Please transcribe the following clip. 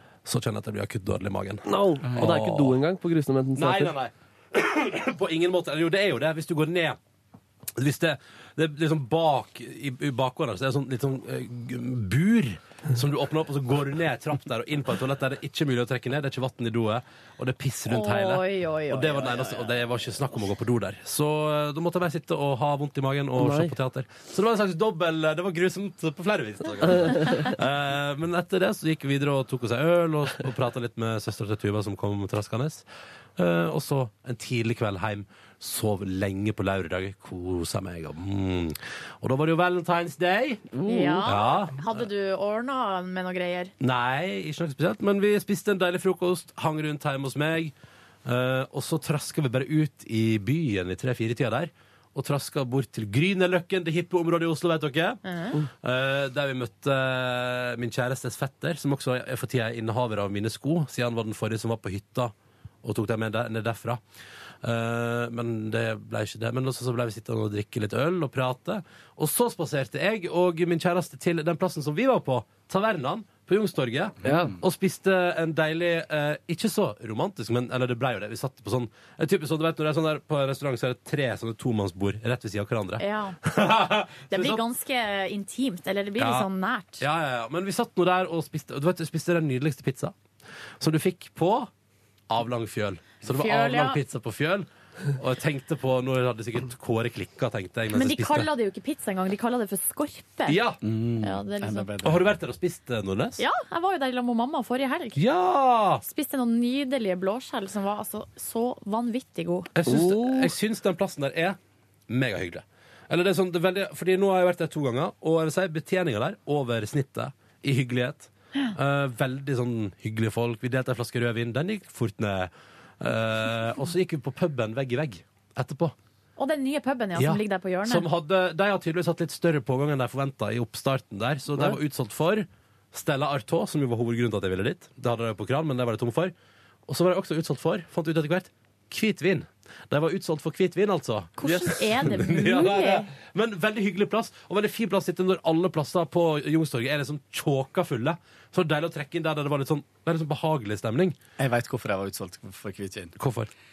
så kjenner jeg at jeg blir akutt dårlig i magen. No! Og det er ikke do engang på Grusnementens Nei, teater. nei, nei. På ingen måte. Eller Jo, det er jo det. Hvis du går ned hvis det, det er liksom bak i, i bakgården her, så er det sånn litt sånn eh, g- bur som du åpner opp, og så går du ned en trapp der og inn på et toalett der det er ikke mulig å trekke ned. Det er ikke vann i doet, og det pisser rundt hele. Oi, oi, oi, og det var den eneste, og det var ikke snakk om å gå på do der. Så eh, da måtte jeg bare sitte og ha vondt i magen og Nei. se på teater. Så det var en slags dobbel eh, Det var grusomt på flere vis. Eh, men etter det så gikk vi videre og tok oss en øl og, og prata litt med søstera til Tuva som kom traskende. Eh, og så en tidlig kveld hjem. Sov lenge på lørdag, kosa meg. Og, mm. og da var det jo Valentine's Day. Ja. Ja. Hadde du ordna med noe greier? Nei, ikke noe spesielt, men vi spiste en deilig frokost, hang rundt hjemme hos meg, eh, og så traska vi bare ut i byen i tre-fire-tida der. Og traska bort til Grünerløkken, det hippe området i Oslo, vet dere. Eh, der vi møtte min kjærestes fetter, som også er for tida innehaver av mine sko, siden han var den forrige som var på hytta og tok dem med der, ned derfra. Eh, men det ble ikke det. Men også så ble vi sittende og drikke litt øl og prate. Og så spaserte jeg og min kjæreste til den plassen som vi var på, Tavernaen på Youngstorget, Ja. og spiste en deilig eh, Ikke så romantisk, men eller det ble jo det. Vi satt på sånn en type sånn, du vet, når det er sånn der På en restaurant så er det tre sånne tomannsbord rett ved siden av hverandre. Ja. Så Det vi blir satt- ganske intimt, eller det blir litt Sånn. Ja. sånn nært. ja, ja, ja. Men vi satt nå der og spiste, og du vet, du spiste den nydeligste pizza. Som du fikk på avlang fjøl. Så det var Fjøl, avlang ja. pizza på fjøl. Og jeg tenkte på Nå hadde sikkert Kåre klikka, tenkte jeg. Mens Men de jeg spiste. kaller det jo ikke pizza engang, de kaller det for skorpe. Ja! Mm. Ja, det er liksom... Og har du vært der og spist, eh, Nordnes? ja jeg var jo der sammen med mamma forrige helg. Ja! Spiste noen nydelige blåskjell som var altså så vanvittig god. Jeg syns, jeg syns den plassen der er megahyggelig. Eller det er sånn, det er veldig, fordi nå har jeg vært der to ganger, og jeg vil si betjeninga der over snittet i hyggelighet. Eh, veldig sånn hyggelige folk. Vi delte en flaske rødvin. Den gikk fort ned. Eh, og så gikk vi på puben vegg i vegg etterpå. Og den nye puben ja, Ja. som ligger der på Som hjørnet. hadde, de har tydeligvis hatt litt større pågang enn de forventa i oppstarten der, så de Ja. var utsolgt for Stella Artois, som jo var hovedgrunnen til at jeg ville dit. Det hadde de på kran, men det var de tom for. Og så var de også utsolgt for, fant ut etter hvert, hvitvin. De var utsolgt for hvitvin, altså. Hvordan Yes. er det mulig? Ja, det er det. Men veldig hyggelig plass, og veldig fin plass å sitte når alle plasser på Youngstorget er liksom tjåka fulle. Så deilig å trekke inn der der det var litt sånn, det er litt sånn behagelig stemning. Jeg veit hvorfor jeg var utsolgt for hvitvin. Hvorfor?